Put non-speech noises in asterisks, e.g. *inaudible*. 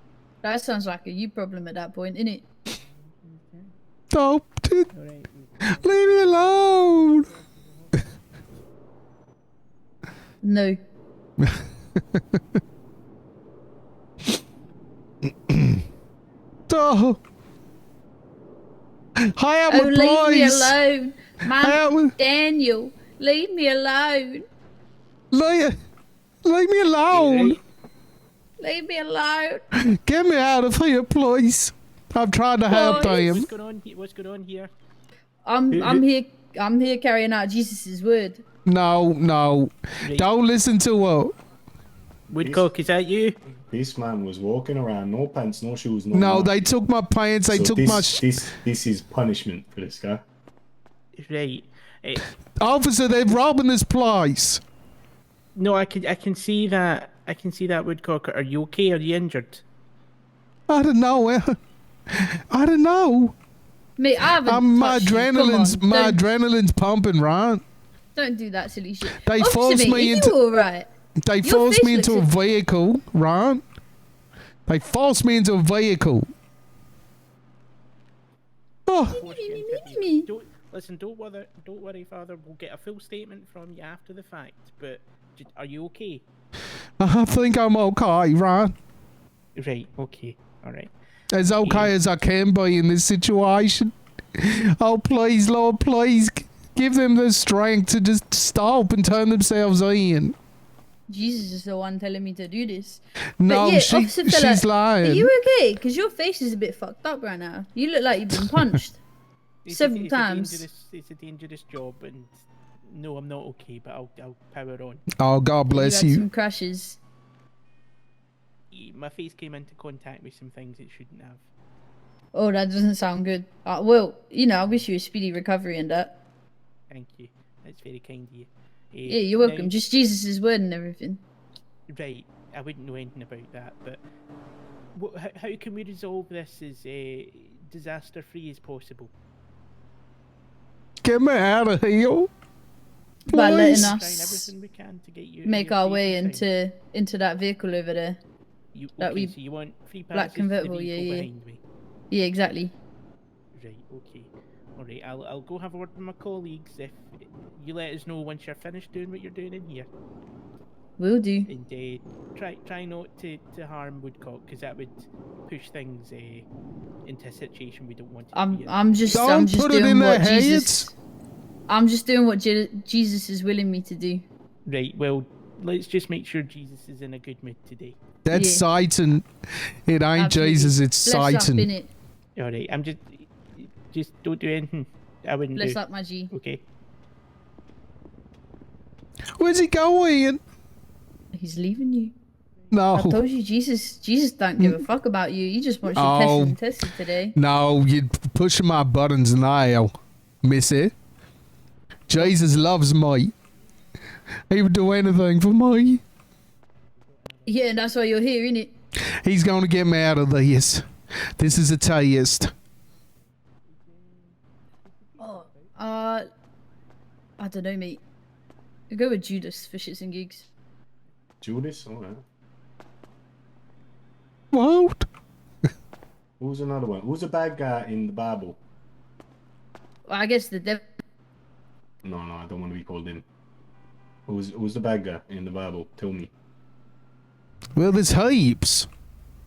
That sounds like a you problem at that point, innit? Don't do- leave me alone. No. Don't. Hi, out Oh, with leave me boys. alone. How Man, would- Daniel, leave me alone. Leave, leave me alone. Leave me alone. Get me out of here, please. I'm trying to help Boys. him. What's going on here? What's going on here? I'm Who- I'm who- here I'm here carrying out Jesus' word. No, no. Don't listen to her. Woodcock, is that you? This man was walking around, no pants, no shoes, no. No, nothing. they took my pants. They Mm-hmm. So took this, my. Sh- this this is punishment for this guy. Right. Eh, Officer, they're robbing this place. no, I can I can see that. I can see that Woodcock. Are you okay? Are you injured? I don't know. eh? I don't know. Mate, I haven't I'm, Um, my touched you. Come on, adrenaline's my don't, adrenaline's pumping, right? don't do that silly shit. They Officer forced mate, me are into- you alright? They Your forced face me into a looks- vehicle, right? They forced me into a vehicle. Oh, me, me, me. Don't, listen, don't worry, don't worry, Father. We'll get a full statement from you after the fact. But j- are you okay? I think I'm okay, right? Right. Okay. All right. As okay as I can be in this situation. Oh, please, Lord, please g- give them the strength to just stop and turn themselves in. Jesus is the one telling me to do this. No, but yeah, she, Officer Fella, she's lying. Are you okay? Because your face is a bit fucked up right now. You look like you've been punched. Several it's a times. dangerous- It's a dangerous job, and no, I'm not okay. But I'll I'll power *laughs* on. Oh, God *laughs* bless you. Had you. some crashes. Eh, My face came into contact with some things it shouldn't have. Oh, that doesn't sound good. Uh, well, you know, I wish you a speedy recovery and uh, that. Thank you. That's very kind of you. Eh, Yeah, you're now- welcome. Just Jesus' word and everything. Right, I wouldn't know anything about that, but wha how, how can we resolve this as uh, disaster free as possible? Get me out of here. By letting Please. Trying us everything we can to get you. make your our face way in time. into into that vehicle over there. You, okay, that wee so you want free black passes to the convertible, yeah, vehicle yeah. behind me. Yeah, exactly. Right, okay. Alright, I'll, I'll go have a word with my colleagues if you let us know once you're finished doing what you're doing in here. Will do. And uh, try try not to, to harm Woodcock, because that would push things uh, into a situation we don't want to be I'm in. I'm just I'm Don't just put it doing in their what Jesus. I'm just doing what Je- Jesus is willing me to do. Right, well, let's just make sure Jesus is in a good mood today. That's Yeah. Satan. It ain't Absolutely. Jesus, it's Bless up, Satan. innit? All right, I'm just, just don't do anything. I wouldn't Bless do. up, my G. Okay. Where's he going? He's leaving you. I No. told you, Jesus. Jesus don't give a fuck about you. He just wants you Mm. Oh. tested and tested today. No, you're p- pushing my buttons now, missy. Jesus loves me. He would do anything for me. Yeah, and that's why you're here, innit? He's going to get me out of this. This is a test. Oh, uh, I don't know, mate. I'll go with Judas for shits and gigs. Judas, alright. What? Who's another one? Who's the bad guy in the Bible? Well, I guess the devil. No, no, I don't want to be called him. Who's who's the bad guy in the Bible? Tell me. Well, there's heaps.